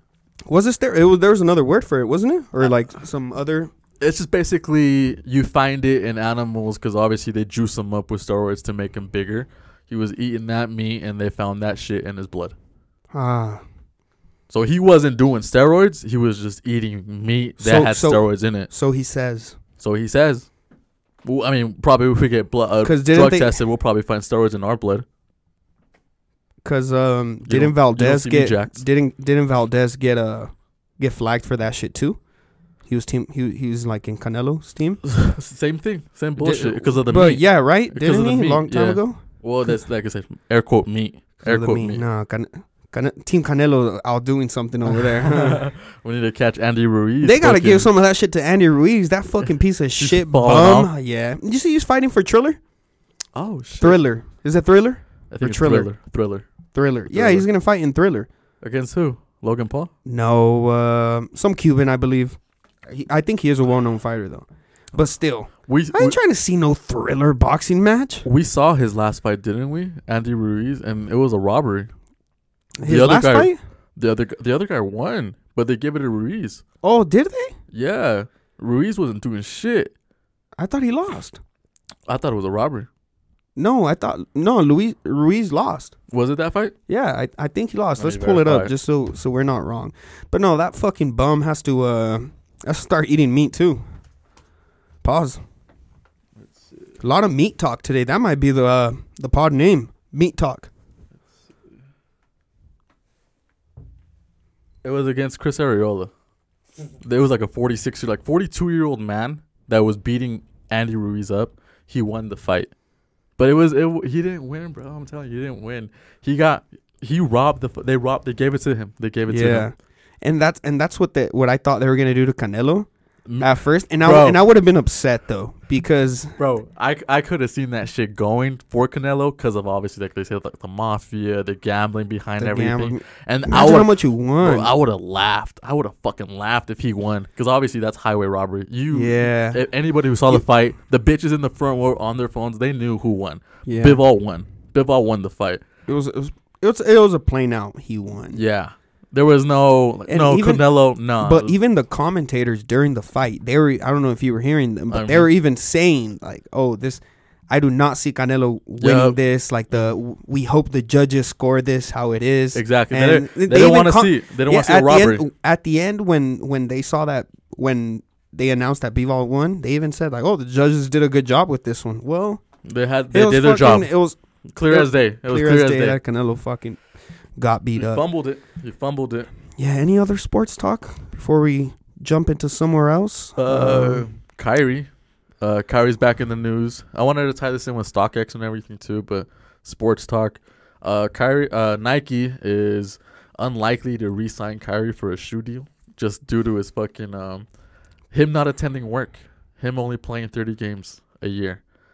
Was it there? It was, there was another word for it, wasn't it? Or like some other. It's just basically you find it in animals because obviously they juice them up with steroids to make them bigger. He was eating that meat and they found that shit in his blood. Ah, So he wasn't doing steroids. He was just eating meat that So- had so- steroids in it. so he says. So he says, well, I mean, probably if we get blood uh, 'Cause didn't drug they- tested, we'll probably find steroids in our blood. Cause um, don't- you didn't don't Valdez see me get jacked. didn't didn't Valdez get uh get flagged for that shit too? He was team. He he was like in Canelo's team. Same thing, same bullshit because of the but meat. yeah, right? Because of Didn't the he? meat, Long time yeah. ago. Well, that's like I said, air quote meat, air Because of the quote meat. Nah, Can- Can- Team Canelo out doing something over there. we need to catch Andy Ruiz. they gotta give fucking- some of that shit to Andy Ruiz. That fucking piece of Just shit balling bum. Yeah. You see, he's fighting for Triller. Oh shit! Thriller. Is it Thriller? I or think it's Thriller. thriller. thriller, Thriller. Yeah, Thriller. he's gonna fight in Thriller. against who? Logan Paul. No, um some Cuban, I believe. He, I think he is a well-known fighter though. But still, We I we, ain't trying to see no Thriller boxing match. we saw his last fight, didn't we? Andy Ruiz, and it was a robbery. His other last guy- fight. The other gu- the other guy won, but they gave it to Ruiz. Oh, did they? Yeah, Ruiz wasn't doing shit. I thought he lost. I thought it was a robbery. No, I thought no. Luis Ruiz lost. Was it that fight? Yeah, I, I think he lost. Let Let's me pull it up verify. just so so we're not wrong. But no, that fucking bum has to uh has to start eating meat too. Pause. A lot of meat talk today. That might be the uh, the pod name. Meat talk. It was against Chris Areola. There was like a 46 year, like 42 year old man that was beating Andy Ruiz up. He won the fight, but it was it, w- he didn't win, bro. I'm telling you, he didn't win. He got he robbed the f- they robbed they gave it to him. They gave it to Yeah. him. And that's and that's what the what I thought they were gonna do to Canelo M- at first. And Mm-hmm. Bro. I and I would have been upset though because Bro, I, c- I could have seen that shit going for Canelo because of obviously like they said like the mafia, the gambling behind the everything, gambling- and I imagine how would much you won. bro, I would have laughed. I would have fucking laughed if he won because obviously that's highway robbery. You yeah. If anybody who saw the fight, the bitches in the front were on their phones. They knew who won. yeah. Bivol won. Bivol won the fight. It was it was it was it was a plain out he won. Yeah, there was no And no even- Canelo. No, But e even the commentators during the fight, they were I don't know if you were hearing them, but I they were even saying like, "Oh, this I do not see Canelo winning Yup. this. Like the we hope the judges score this how it is." exactly, and they, they they don't even want to con- see. They don't Yeah, want to see a at robbery. The end, at the end, when when they saw that when they announced that Bivol won, they even said like, "Oh, the judges did a good job with this one." Well, they had it they was did their job. fucking- It was clear it- as day. It was clear as day that Canelo fucking got He beat up. fumbled it. He fumbled it. Yeah. Any other sports talk before we jump into somewhere else? Um, Uh, Kyrie, uh, Kyrie's back in the news. I wanted to tie this in with StockX and everything too, but sports talk. Uh, Kyrie, uh, Nike is unlikely to re-sign Kyrie for a shoe deal just due to his fucking um, him not attending work, him only playing thirty games a year.